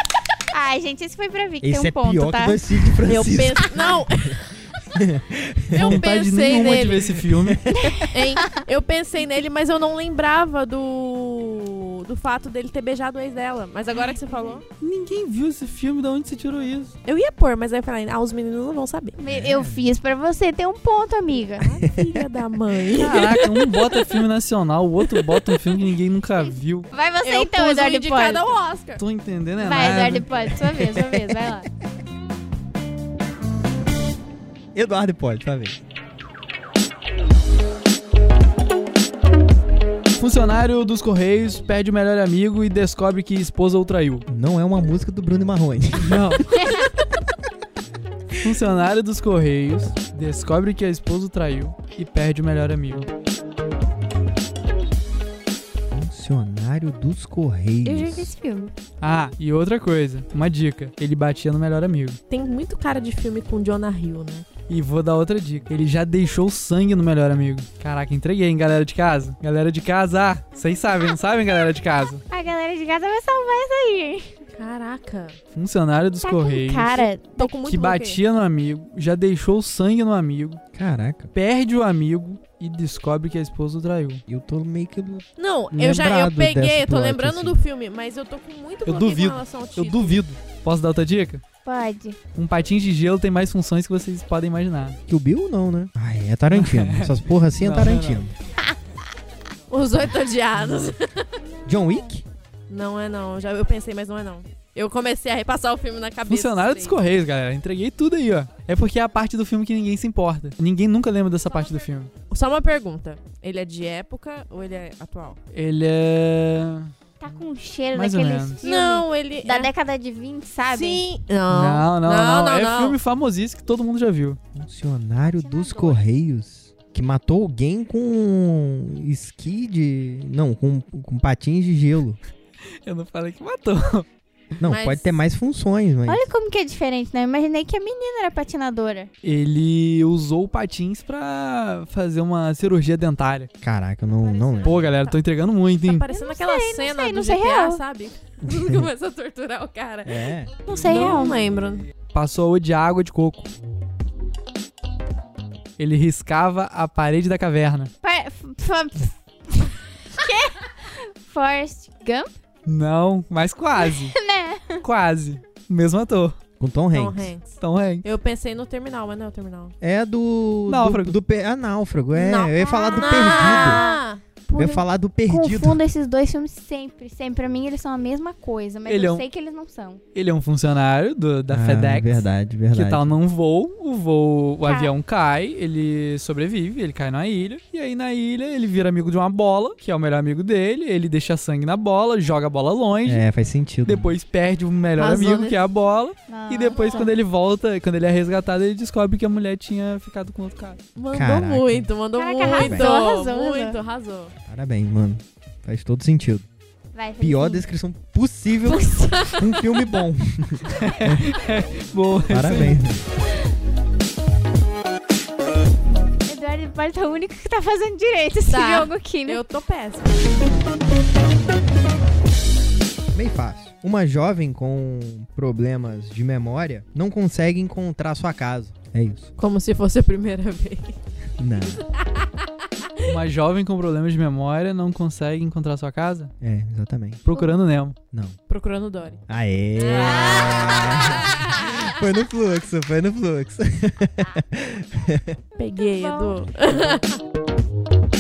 Ai, gente, esse foi pra vir que Esse tem um é ponto, pior tá? que o Cid Eu Francisco. penso. Não! eu Vontade pensei nenhuma tá de ver nele. esse filme. hein? Eu pensei nele, mas eu não lembrava do. Do fato dele ter beijado o ex dela. Mas agora que você falou. Ninguém viu esse filme, da onde você tirou isso? Eu ia pôr, mas aí eu falei, ah, os meninos não vão saber. Me- Eu fiz pra você ter um ponto, amiga. Filha da mãe. Então, Caraca, um bota filme nacional, o outro bota um filme que ninguém nunca viu. Vai você eu então, pus um Eduardo indicado Hipólito. ao Oscar. Tô entendendo é Vai, nada. Eduardo Hipólito, sua vez, sua vez, vai lá. Eduardo pode, tá vendo? Funcionário dos Correios perde o melhor amigo e descobre que esposa o traiu. Não é uma música do Bruno e Marrone. Não. Funcionário dos Correios descobre que a esposa o traiu e perde o melhor amigo. Funcionário dos Eu já vi Correios. esse filme. Ah, e outra coisa, uma dica: ele batia no melhor amigo. Tem muito cara de filme com Jonah Hill, né? E vou dar outra dica: ele já deixou sangue no melhor amigo. Caraca, entreguei, hein, galera de casa? Galera de casa, ah, vocês sabem, não sabem, galera de casa? A galera de casa vai salvar isso aí, hein? Caraca. Funcionário dos Tá com Correios cara. Tô com muito que bloqueio. batia no amigo, já deixou sangue no amigo, Caraca, perde o amigo e descobre que a esposa o traiu. eu tô meio que. do- Não, eu já eu Lembrado dessa peguei, eu tô plot, lembrando assim. do filme, mas eu tô com muito Eu bloqueio duvido. com relação ao Eu título. duvido. Posso dar outra dica? Pode. Um patins de gelo tem mais funções que vocês podem imaginar. Que o Bill não, né? Ai, é Tarantino. Essas porra assim é Não, Tarantino. Os oito odiados. John Wick? Não é não, já eu pensei, mas não é não. Eu comecei a repassar o filme na cabeça. Funcionário dos assim. Correios, galera. Entreguei tudo aí, ó. É porque é a parte do filme que ninguém se importa. Ninguém nunca lembra dessa parte do filme. Só uma pergunta. Ele é de época ou ele é atual? Ele é. Tá com um cheiro Mais ou daqueles menos. filmes Não, ele da é... década de 20, sabe? Sim. Não, não, não. é não. filme famosíssimo que todo mundo já viu. Funcionário dos Senador. Correios. Que matou alguém com um esqui de. Não, com, com patins de gelo. Eu não falei que matou. Não, Mas- pode ter mais funções, mas. Olha como que é diferente, né? Eu imaginei que a menina era patinadora. Ele usou patins pra fazer uma cirurgia dentária. Caraca, eu não, não lembro. Pô, galera, tô entregando muito, Tá hein? parecendo não aquela sei, não cena sei, não do sei GTA, real. sabe? Começa a torturar o cara. É. Não sei não real. lembro. Passou a odiar água de coco. Ele riscava a parede da caverna. Pa- f- fa- Quê? Forrest Gump, Não, mas quase. né? quase. Mesmo ator. Com Então, Tom Tom Hanks. Hanks. Tom Hanks. Eu pensei no terminal, mas não é o terminal. É do. Náufrago. Do, do pe- ah, náufrago, é. Não. Eu ia falar do Ah! perdido. Eu ia falar do Perdido. Confundo esses dois filmes sempre, sempre. Pra mim eles são a mesma coisa, mas Ele é eu um- sei que eles não são. Ele é um funcionário do- da Ah, FedEx. Verdade, verdade. Que tá num voo, o voo, o Cai. avião cai, ele sobrevive, ele cai na ilha, e aí na ilha ele vira amigo de uma bola, que é o melhor amigo dele, ele deixa sangue na bola, joga a bola longe, É, faz sentido. depois perde o melhor Razão, amigo, né? que é a bola, e depois Nossa. quando ele volta, quando ele é resgatado, ele descobre que a mulher tinha ficado com outro cara. Mandou Caraca. muito, mandou Caraca, muito. arrasou, arrasou, muito, arrasou. Parabéns, mano. Faz todo sentido. Vai, faz Pior assim. descrição possível. um filme bom. Bom, Parabéns. Eduardo Hipólito é o único que tá fazendo direito esse Tá. jogo aqui, né? Eu tô péssima. Bem fácil. Uma jovem com problemas de memória não consegue encontrar sua casa. É isso. Como se fosse a primeira vez. Não. uma jovem com problemas de memória não consegue encontrar sua casa? É, exatamente. Procurando Nemo. Não. Procurando Dory. Aê! Ah! Foi no fluxo, foi no fluxo. Peguei, Muito bom. Edu.